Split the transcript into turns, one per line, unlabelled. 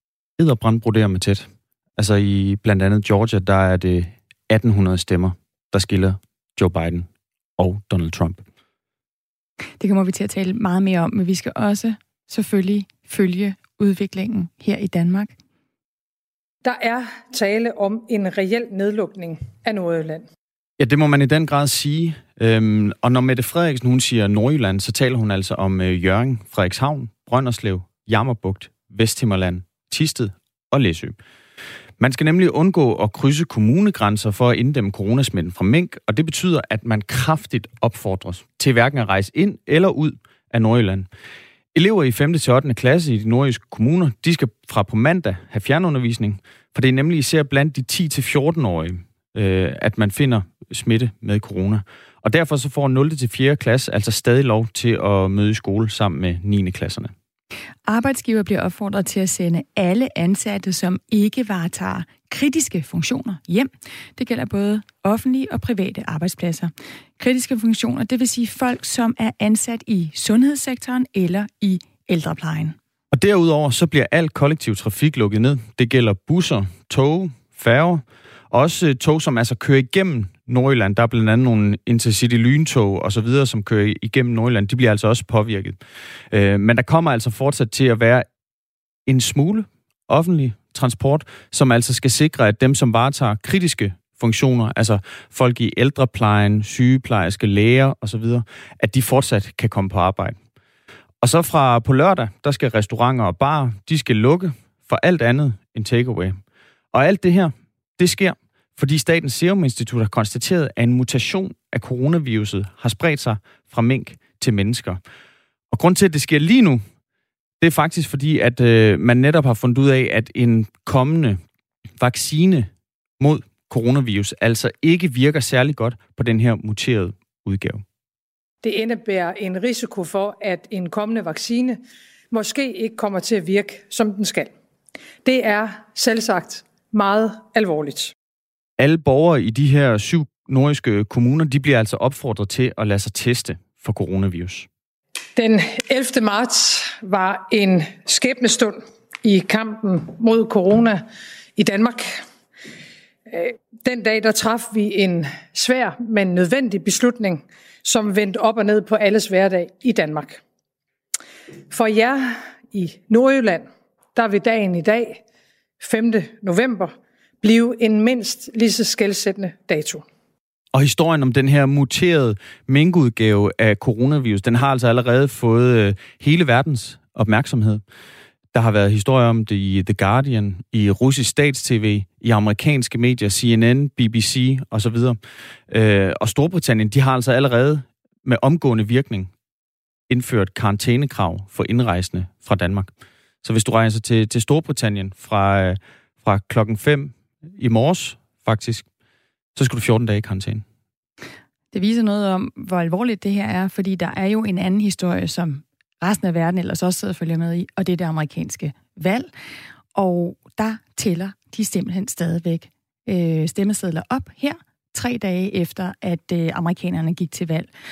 edderbrandbroder med tæt. Altså i blandt andet Georgia, der er det 1800 stemmer, der skiller Joe Biden og Donald Trump.
Det kommer vi til at tale meget mere om, men vi skal også selvfølgelig følge udviklingen her i Danmark.
Der er tale om en reel nedlukning af Nordjylland.
Ja, det må man i den grad sige. Øhm, og når Mette Frederiksen hun siger Nordjylland, så taler hun altså om øh, Jørgen, Frederikshavn, Brønderslev, Jammerbugt, Vesthimmerland, Tisted og Læsø. Man skal nemlig undgå at krydse kommunegrænser for at inddæmme coronasmitten fra mink, og det betyder, at man kraftigt opfordres til hverken at rejse ind eller ud af Nordjylland. Elever i 5. til 8. klasse i de nordjyske kommuner, de skal fra på mandag have fjernundervisning, for det er nemlig især blandt de 10-14-årige, øh, at man finder smitte med corona. Og derfor så får 0. til 4. klasse altså stadig lov til at møde i skole sammen med 9. klasserne.
Arbejdsgiver bliver opfordret til at sende alle ansatte, som ikke varetager kritiske funktioner hjem. Det gælder både offentlige og private arbejdspladser. Kritiske funktioner, det vil sige folk, som er ansat i sundhedssektoren eller i ældreplejen.
Og derudover så bliver alt kollektiv trafik lukket ned. Det gælder busser, tog, færger, også tog, som altså kører igennem Nordjylland. Der er blandt andet nogle intercity lyntog og så videre, som kører igennem Nordjylland. De bliver altså også påvirket. Øh, men der kommer altså fortsat til at være en smule offentlig transport, som altså skal sikre, at dem, som varetager kritiske funktioner, altså folk i ældreplejen, sygeplejerske, læger osv., at de fortsat kan komme på arbejde. Og så fra på lørdag, der skal restauranter og bar, de skal lukke for alt andet end takeaway. Og alt det her, det sker, fordi Statens Serum Institut har konstateret, at en mutation af coronaviruset har spredt sig fra mink til mennesker. Og grund til, at det sker lige nu, det er faktisk fordi, at øh, man netop har fundet ud af, at en kommende vaccine mod coronavirus altså ikke virker særlig godt på den her muterede udgave.
Det indebærer en risiko for, at en kommende vaccine måske ikke kommer til at virke, som den skal. Det er selvsagt meget alvorligt.
Alle borgere i de her syv nordiske kommuner, de bliver altså opfordret til at lade sig teste for coronavirus.
Den 11. marts var en skæbnestund i kampen mod corona i Danmark. Øh, den dag der traf vi en svær, men nødvendig beslutning, som vendte op og ned på alles hverdag i Danmark. For jer i Nordjylland, der vil dagen i dag, 5. november, blive en mindst lige så skældsættende dato.
Og historien om den her muterede minkudgave af coronavirus, den har altså allerede fået øh, hele verdens opmærksomhed. Der har været historier om det i The Guardian, i russisk statstv, i amerikanske medier, CNN, BBC osv. Øh, og Storbritannien, de har altså allerede med omgående virkning indført karantænekrav for indrejsende fra Danmark. Så hvis du rejser til, til Storbritannien fra, øh, fra klokken 5 i morges, faktisk, så skal du 14 dage i karantæne.
Det viser noget om, hvor alvorligt det her er, fordi der er jo en anden historie, som resten af verden ellers også sidder og følger med i, og det er det amerikanske valg. Og der tæller de simpelthen stadigvæk øh, stemmesedler op her, tre dage efter, at øh, amerikanerne gik til valg.